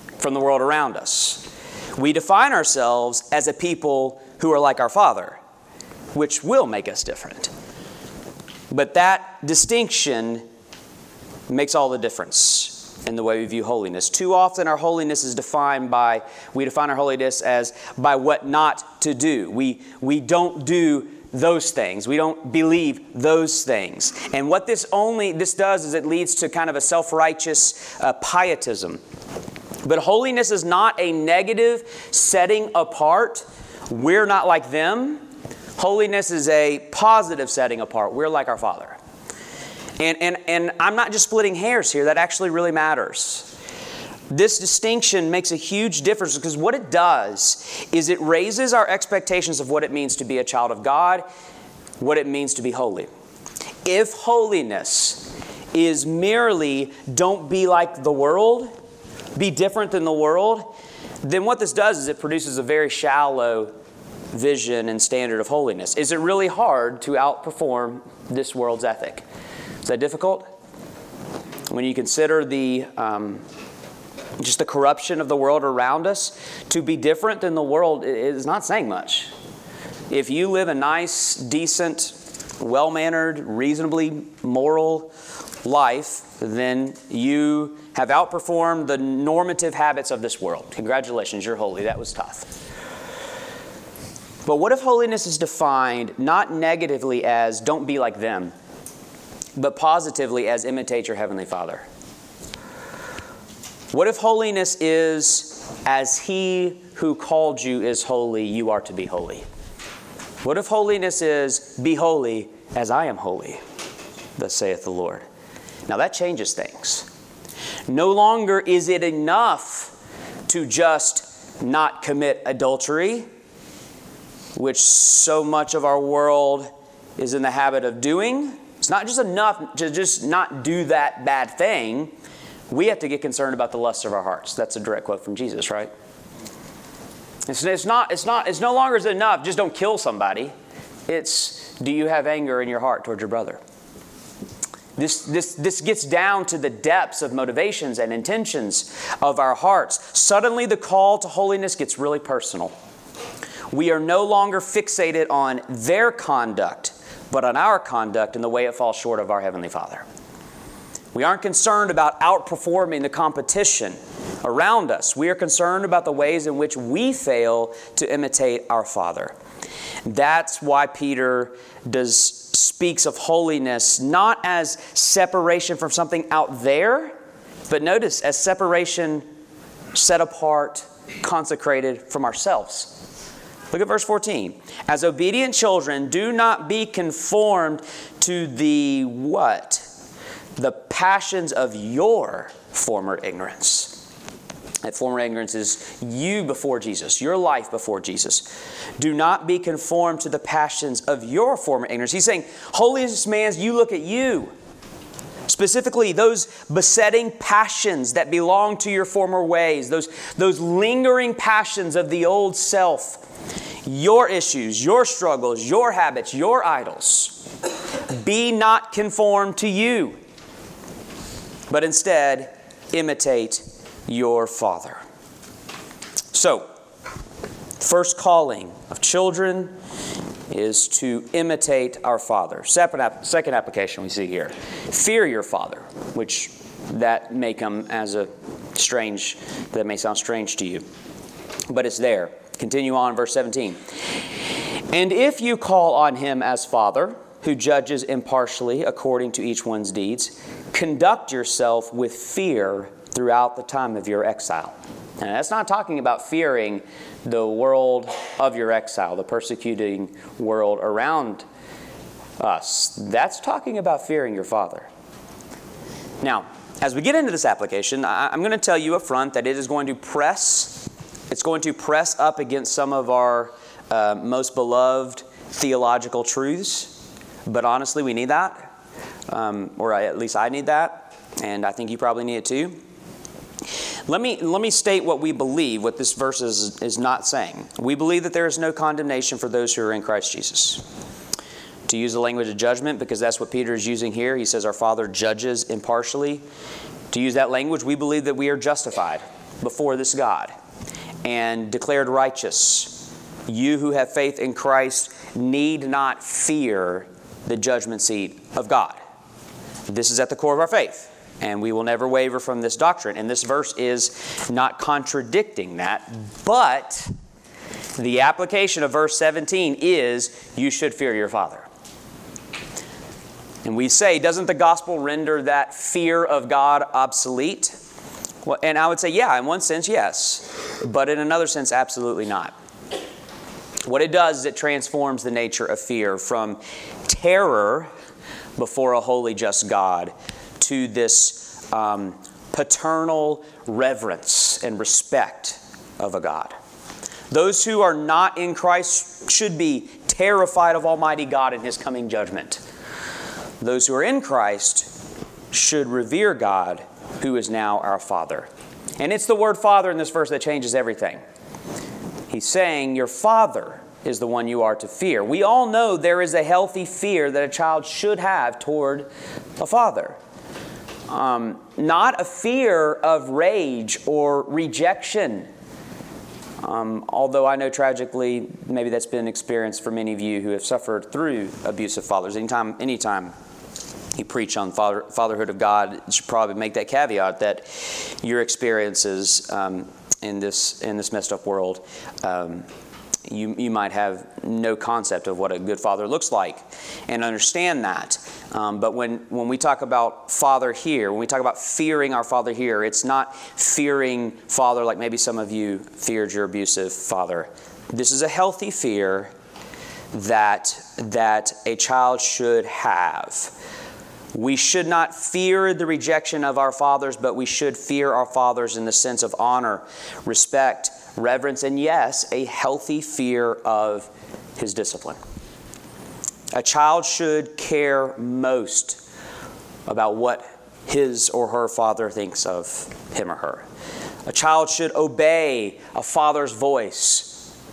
from the world around us. We define ourselves as a people who are like our Father which will make us different. But that distinction makes all the difference in the way we view holiness. Too often our holiness is defined by, we define our holiness as by what not to do. We, we don't do those things. We don't believe those things. And what this only, this does is it leads to kind of a self-righteous uh, pietism. But holiness is not a negative setting apart. We're not like them. Holiness is a positive setting apart. We're like our Father. And, and, and I'm not just splitting hairs here, that actually really matters. This distinction makes a huge difference because what it does is it raises our expectations of what it means to be a child of God, what it means to be holy. If holiness is merely don't be like the world, be different than the world, then what this does is it produces a very shallow vision and standard of holiness. Is it really hard to outperform this world's ethic? Is that difficult? When you consider the um, just the corruption of the world around us, to be different than the world is not saying much. If you live a nice, decent, well mannered, reasonably moral life, then you have outperformed the normative habits of this world. Congratulations, you're holy. That was tough. But what if holiness is defined not negatively as don't be like them, but positively as imitate your Heavenly Father? What if holiness is as He who called you is holy, you are to be holy? What if holiness is be holy as I am holy, thus saith the Lord? Now that changes things. No longer is it enough to just not commit adultery, which so much of our world is in the habit of doing. It's not just enough to just not do that bad thing. We have to get concerned about the lusts of our hearts. That's a direct quote from Jesus, right? It's, it's, not, it's, not, it's no longer enough, just don't kill somebody. It's, do you have anger in your heart towards your brother? This, this, this gets down to the depths of motivations and intentions of our hearts. Suddenly, the call to holiness gets really personal. We are no longer fixated on their conduct, but on our conduct and the way it falls short of our Heavenly Father. We aren't concerned about outperforming the competition around us. We are concerned about the ways in which we fail to imitate our Father. That's why Peter does speaks of holiness not as separation from something out there, but notice as separation set apart, consecrated from ourselves. Look at verse 14. As obedient children, do not be conformed to the what? The passions of your former ignorance. That former ignorance is you before Jesus, your life before Jesus. Do not be conformed to the passions of your former ignorance. He's saying, holiness man's, you look at you. Specifically, those besetting passions that belong to your former ways, those, those lingering passions of the old self, your issues, your struggles, your habits, your idols. Be not conformed to you, but instead imitate your Father. So, first calling of children is to imitate our Father. Second, application we see here fear your Father, which that may come as a strange, that may sound strange to you, but it's there. Continue on, verse 17. And if you call on him as Father, who judges impartially according to each one's deeds, conduct yourself with fear throughout the time of your exile. And that's not talking about fearing the world of your exile, the persecuting world around us. That's talking about fearing your Father. Now, as we get into this application, I'm going to tell you up front that it is going to press, it's going to press up against some of our uh, most beloved theological truths. But honestly, we need that. Um, or I, at least I need that. And I think you probably need it too. Let me, let me state what we believe, what this verse is, is not saying. We believe that there is no condemnation for those who are in Christ Jesus. To use the language of judgment, because that's what Peter is using here, he says, Our Father judges impartially. To use that language, we believe that we are justified before this God and declared righteous. You who have faith in Christ need not fear the judgment seat of God. This is at the core of our faith. And we will never waver from this doctrine. And this verse is not contradicting that, but the application of verse 17 is you should fear your Father. And we say, doesn't the gospel render that fear of God obsolete? Well, and I would say, yeah, in one sense, yes. But in another sense, absolutely not. What it does is it transforms the nature of fear from terror before a holy, just God to this um, paternal reverence and respect of a God. Those who are not in Christ should be terrified of Almighty God and His coming judgment. Those who are in Christ should revere God, who is now our Father. And it's the word Father in this verse that changes everything. He's saying, Your Father is the one you are to fear. We all know there is a healthy fear that a child should have toward a father. Um, not a fear of rage or rejection. Um, although I know tragically, maybe that's been experienced for many of you who have suffered through abusive fathers. Anytime, anytime you preach on father, fatherhood of God, you should probably make that caveat that your experiences um, in this in this messed up world um, you, you might have no concept of what a good father looks like and understand that. Um, but when, when we talk about father here, when we talk about fearing our father here, it's not fearing father like maybe some of you feared your abusive father. This is a healthy fear that, that a child should have. We should not fear the rejection of our fathers, but we should fear our fathers in the sense of honor, respect, reverence, and yes, a healthy fear of his discipline. A child should care most about what his or her father thinks of him or her. A child should obey a father's voice